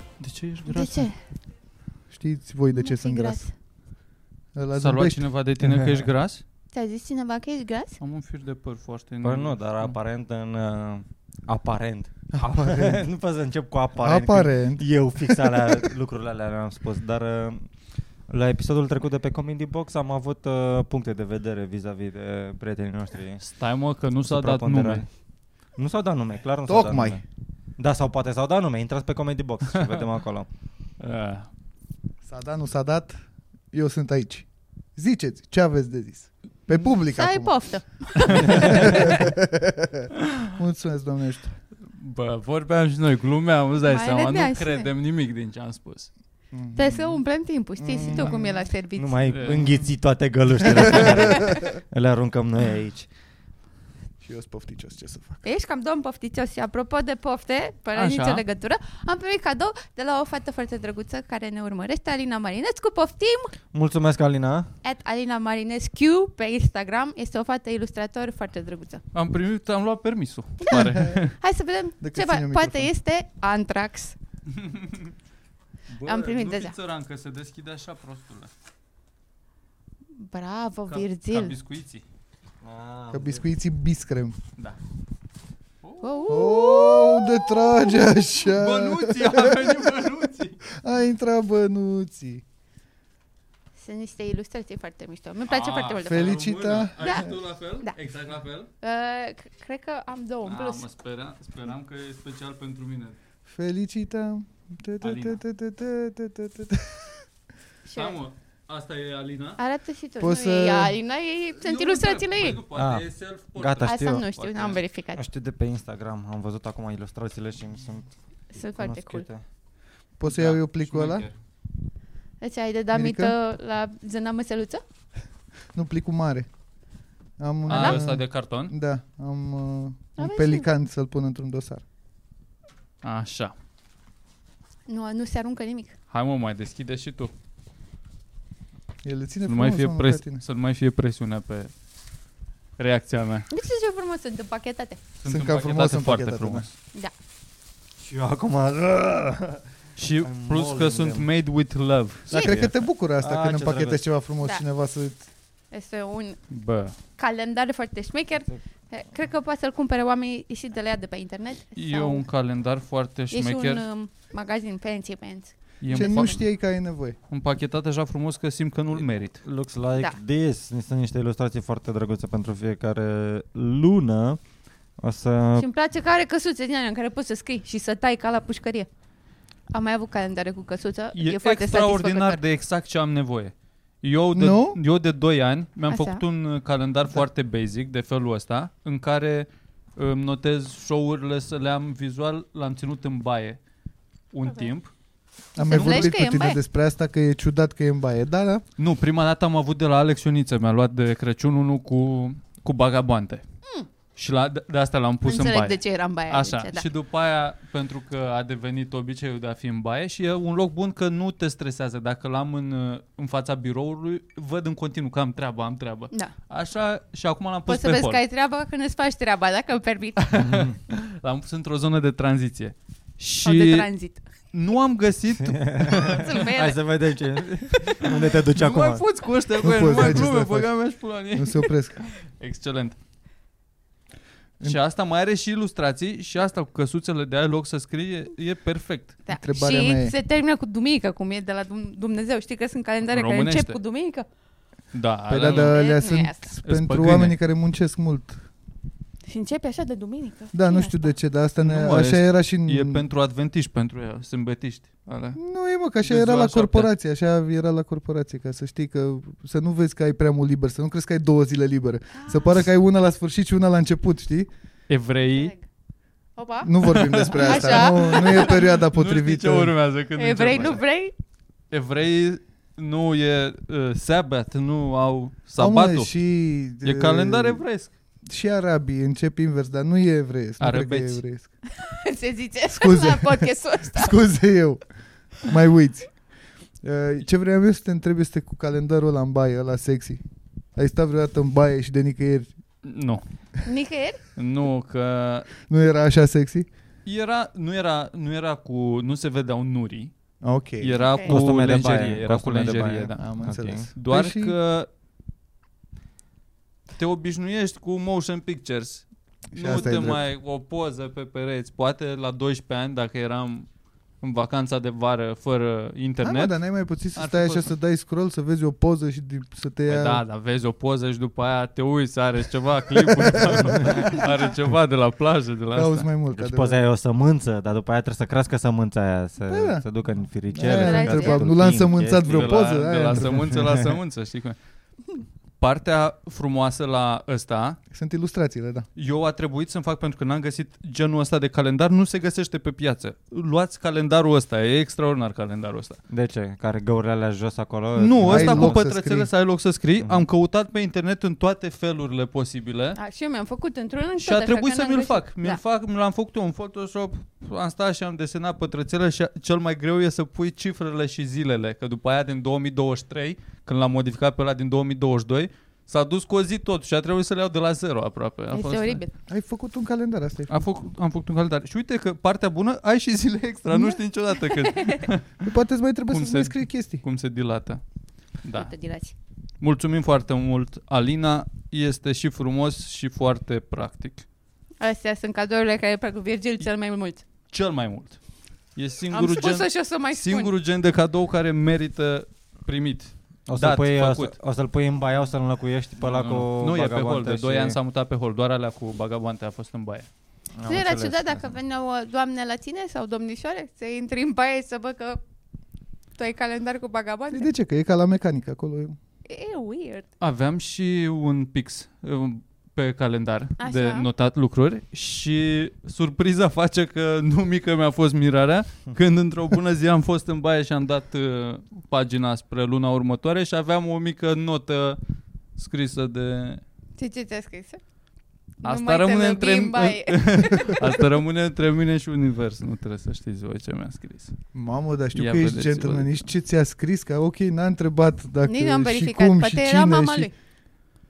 De ce ești De gras? ce? Știți voi de Nu ce fi sunt gras? La S-a luat zâmbești. cineva de tine că ești gras? Ți-a zis cineva că ești gras? Am un fir de păr foarte... Păi nu, Mm. dar aparent în... uh, aparent. Aparent. nu pot să încep cu aparent. Aparent. că Eu fix alea, lucrurile alea le-am spus, dar uh, la episodul trecut de pe Comedy Box am avut uh, puncte de vedere vis-a-vis de prietenii noștri. Stai mă că nu s-a dat supraponderali. nume. Nu s-au dat nume, clar nu s-au dat Tocmai. nume. Da, sau poate s-au dat nume, intrați pe Comedy Box și vedem acolo. Eh, S-a dat, nu s-a dat, eu sunt aici. Ziceți, ce aveți de zis? Pe public Să ai acum. poftă. Mulțumesc, doamne ajută. Bă, vorbeam și noi, glumeam, îți dai Mai seama, râdeai nu și credem nimic din ce am spus. Trebuie să umplem timpul, știi și tu Mm. cum e la serviciu. Nu mai Eh. înghiți toate găluștele pe care le aruncăm noi aici. Și eu sunt pofticios, ce să fac? Ești cam domn pofticios și apropo de pofte, fără Așa. nicio legătură, am primit cadou de la o fată foarte drăguță care ne urmărește, Alina Marinescu, poftim! Mulțumesc, Alina. At Alina Marinescu pe Instagram, este o fată ilustrator foarte drăguță. Am primit, am luat permisul. Da. Pare. Hai să vedem Decât ce ține va- un poate microfon. este Antrax. Bă, Am primit nu deja. fi țăran, că se deschide așa prostule. Bravo, Ca, Virgil! ca biscuiții. Ah, Că biscuiții biscrem. Da. Wow, Oh, de trage așa. Bănuții, a venit bănuții. A intrat bănuții. Sunt niște ilustrații foarte mișto. Mi place Ah, foarte mult. de fel. fapt. Felicita. Ai Da. și tu la fel? Da. Exact la fel? Uh, c- cred că am două în Ah, plus. mă, speram, speram că e special pentru mine. Felicităm. Te, te, te, Alina. te, te, te, te, te, te, te. Și- Da, mă, asta e Alina? Arată și tu. Poți nu să- e ea, Alina, e, Eu sunt nu ilustrațiile știu, ei. păi nu, Poate Ah, e self Gata, Asta știu. nu știu, Poate- n-am verificat. Știu de pe Instagram, am văzut acum ilustrațiile și mi sunt Sunt foarte cool. cunoscute. Poți să Da, iau eu plicul ăla? Ah, Deci ai de dat Mirica? mită la zâna măseluță? Nu, plicul mare. Am un... A, uh, ăsta de carton? Da, am uh, un Aveți pelican să-l pun într-un dosar. Așa. Nu, nu se aruncă nimic. Hai mă, mai deschide și tu. El îl ține Să nu, mai frumos, fie mă, pres- ca tine. să nu mai fie presiune pe reacția mea. De ce ce frumos Deci sunt împachetate? Sunt da. cam frumos împachetate foarte împachetate, frumos. Și eu acum... da. Și I'm plus all că in sunt them. made with love. Dar cred că te bucură asta A, când ce împachetezi drăguț. ceva frumos Da. cineva să... Este un Bă, calendar foarte șmecher. Eh, Cred că poate să-l cumpere oamenii și de la ea de pe internet. e un calendar foarte e și șmecher. un um, magazin Fancy Pants. E Ce împa- nu știai că ai nevoie. împachetat așa frumos că simt că nu-l merit. Looks like Da. da. this. Sunt niște ilustrații foarte drăguțe pentru fiecare lună. O Ah. să... Și îmi place că are căsuțe din alea în care poți să scrii și să tai ca la pușcărie. Am mai avut calendare cu căsuță. E, E, foarte extraordinar satisfăcător. de exact ce am nevoie. Eu de, Nu? eu de 2 ani mi-am Așa. făcut un uh, calendar foarte basic de felul ăsta, în care îmi notez show-urile să le am vizual, l-am ținut în baie un Avea. timp. Am nu mai pleci vorbit că cu e în tine baie. despre asta că e ciudat că e în baie. Da, da. Nu, prima dată am avut de la Alex Ioniță, mi-a luat de Crăciun unul cu, cu bagaboante. Și la, de, de asta l-am pus Mm. Înțeleg deci în baie. de ce era în baie. Așa, de ce, da. și după aia, pentru că a devenit obiceiul de a fi în baie și e un loc bun că nu te stresează. Dacă l-am în, uh, în fața biroului, văd în continuu că am treabă, am treabă. da. Așa, și acum l-am pus Poți să pe vezi hol. că ai treaba când îți faci treaba, dacă îmi permit. L-am pus într-o zonă de tranziție. Sau Oh, de Și tranzit. nu am găsit... Sunt pe ele. Hai să vedem ce... unde te duci nu acum. mai poți cu ăștia, băi, nu poți, mai n-ai ce să glume, faci. băga mea și pula în ei. Nu se opresc. Excelent. În- Și asta mai are și ilustrații și asta cu căsuțele de ai loc să scrie, e perfect. Da. Întrebarea și mea e- se termină cu duminică, cum e de la Dum- Dumnezeu. Știi că sunt calendare care Românește. încep cu duminică? Da, Păi da, nu dar e alea asta. sunt pentru păgâne. oamenii care muncesc mult. Și începe așa de duminică. Da, Cine nu știu de ce, dar asta ne... Nu, mă, Așa e- era și în... E pentru adventiști, pentru ea, sâmbetiști. Alea. Nu e mă, că așa de era ziua la șaptea. corporație, așa era la corporație, ca să știi că să nu vezi că ai prea mult liber, să nu crezi că ai două zile libere. Să pară că ai una la sfârșit și una la început, știi? Evreii. Înțeleg. Opa. Nu vorbim despre asta, Așa. nu, nu e perioada Nu potrivită. știi ce urmează când Evrei, începe. nu vrei? Evrei nu e uh, sabat, nu au Au, mă, sabatul. și, uh, E calendar evresc. Și arabii încep invers, dar nu e evreiesc. Nu cred că e Arabeți. evreiesc. Se zice Scuze. la podcastul ăsta. Scuze eu, mai uiți. Uh, Ce vreau eu să te întreb este cu calendarul ăla în baie, ăla sexy. Ai stat vreodată în baie și de nicăieri Nu. Nicăieri? Nu, că nu era așa sexy? Era, nu, era, nu era cu, nu se vedeau nurii, Ok. era Ok. cu Costume de lenjerie, baie, era cu costume de lenjerie, baie. da. Am Ok. înțeles. Doar Păi și- că te obișnuiești cu motion pictures. Și nu asta e te drept. mai o poză pe pereți. Poate la 12 ani, dacă eram în vacanța de vară fără internet. Hai, Da, mă, dar n-ai mai puțin să Ar fi stai așa fost. să dai scroll, să vezi o poză și de, să te ia... Păi da, dar vezi o poză și după aia te uiți, are ceva clipuri, are ceva de la plajă, de la Auzi asta. mai mult. Deci ca poza adevărat. aia e o sămânță, dar după aia trebuie să crească sămânța aia, să, Da, da. să ducă în Aia firicele. era să crească întrebarea. tot Nu l-am timp, sămânțat chestii. vreo de la, poză, de aia la e. sămânță la sămânță, știi cum e. Partea frumoasă la ăsta, Sunt ilustrațiile, da. eu a trebuit să-mi fac pentru că n-am găsit genul ăsta de calendar, nu se găsește pe piață. Luați calendarul ăsta, e extraordinar calendarul ăsta. De ce? Care găurile alea jos acolo? Nu, Păi, ai ăsta cu loc să pătrățele scrii. să ai loc să scrii, Mhm. am căutat pe internet în toate felurile posibile. A, și eu mi-am făcut într-un Și a trebuit să mi-l fac. Mi-l Mi-l fac, mi l-am făcut eu în Photoshop, am stat și am desenat pătrățele și a- cel mai greu e să pui cifrele și zilele, că după aia din 2023, când l-am modificat pe ăla din 2022, s-a dus cu o zi tot și a trebuit să le iau de la zero aproape. A Este oribil. Ai făcut un calendar, asta e. Am făcut, am făcut un calendar. Și uite că partea bună, ai și zile extra, nu știi niciodată că, Păi Poate îți mai trebuie Cum să-ți se- mai scrii chestii. cum se dilată. Da. Uite, dilați. Mulțumim foarte mult, Alina. Este și frumos și foarte practic. Astea sunt cadourile care îi plac lui Virgil cel mai mult. Cel mai mult. E Am singurul gen... spus-o și o să mai spun. singurul gen de cadou care merită primit. O să-l, Dat, pui, o, Da, făcut. să, o să-l pui în baia, o să-l înlocuiești pe ăla cu nu e pe hol, vagabonte de 2 și- ani s-a mutat pe hol, doar alea cu bagaboante a fost în baie. Am Nu era înțeles. ciudat dacă veneau uh, doamne la tine sau domnișoare să intri în baie să vă că tu ai calendar cu Păi Deci bagabante? de ce? Că e ca la mecanic acolo. e- E weird. Aveam și un pix um, pe calendar Așa. de notat lucruri și surpriza face că nu mică mi-a fost mirarea când într-o bună zi am fost în baie și am dat uh, pagina spre luna următoare și aveam o mică notă scrisă de Ce ce ți-a scris? Nu Asta mai te rămâne lovi între- în baie. asta rămâne între mine și univers, nu trebuie să știți voi ce mi-a scris. Mamă, dar știu Ia că ești vedeți-vă. gentleman, nici ce ți-a scris, că ok, n-a întrebat dacă Nici nu am și verificat. cum și Poate cine. era mama și lui.